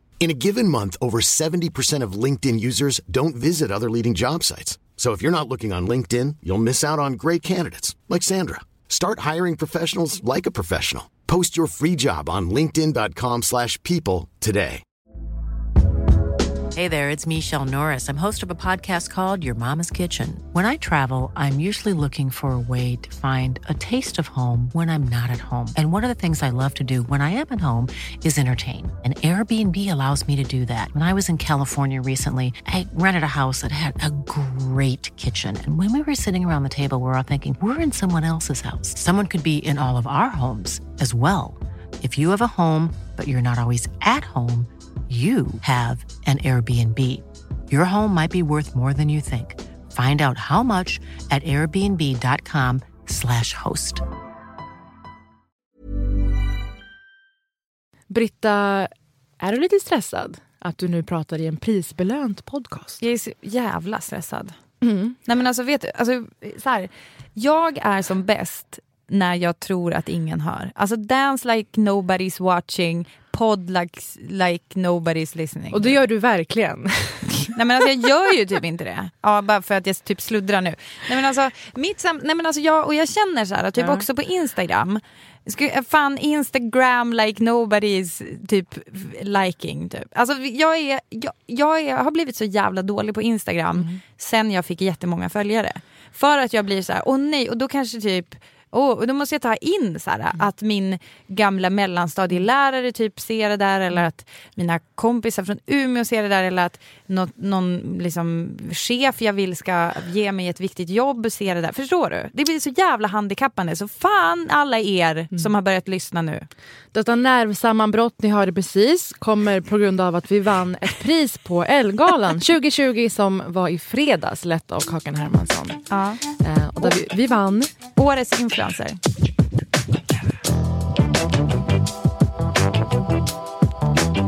In a given month, over 70% of LinkedIn users don't visit other leading job sites. So if you're not looking on LinkedIn, you'll miss out on great candidates like Sandra. Start hiring professionals like a professional. Post your free job on linkedin.com/people today. Hey there, it's Michelle Norris. I'm host of a podcast called Your Mama's Kitchen. When I travel, I'm usually looking for a way to find a taste of home when I'm not at home. And one of the things I love to do when I am at home is entertain. And Airbnb allows me to do that. When I was in California recently, I rented a house that had a great kitchen. And when we were sitting around the table, we we're all thinking, we're in someone else's house. Someone could be in all of our homes as well. If you have a home, but you're not always at home, you have an Airbnb. Your home might be worth more than you think. Find out how much at airbnb.com/slash host. Britta, är du lite stressad att du nu pratar i en prisbelönt podcast? Jag är så jävla stressad. Mm. Nej men alltså vet du, alltså, så här, jag är som bäst när jag tror att ingen hör. Alltså dance like nobody's watching, podd like, like nobody's listening. Och det gör du verkligen. Nej men alltså jag gör ju typ inte det. Ja, bara för att jag typ sluddrar nu. Nej men alltså, mitt sam- nej, men alltså jag, och jag känner så här, typ Ja. också på Instagram. Fan Instagram like nobody's typ liking. Typ. Alltså jag, är, jag, jag är, har blivit så jävla dålig på Instagram sen jag fick jättemånga följare. För att jag blir så här, åh nej, och då kanske typ Oh, och då måste jag ta in så här, att min gamla mellanstadielärare typ ser det där eller att mina kompisar från Umeå ser det där eller att något, någon liksom, chef jag vill ska ge mig ett viktigt jobb ser det där. Förstår du? Det blir så jävla handikappande. Så fan alla er som har börjat lyssna nu. Detta nervsammanbrott ni hörde precis kommer på grund av att vi vann ett pris på Ellegalan 2020 som var i fredags, lett av Kakan Hermansson. Ja. Eh, och där vi, vi vann Årets influencer.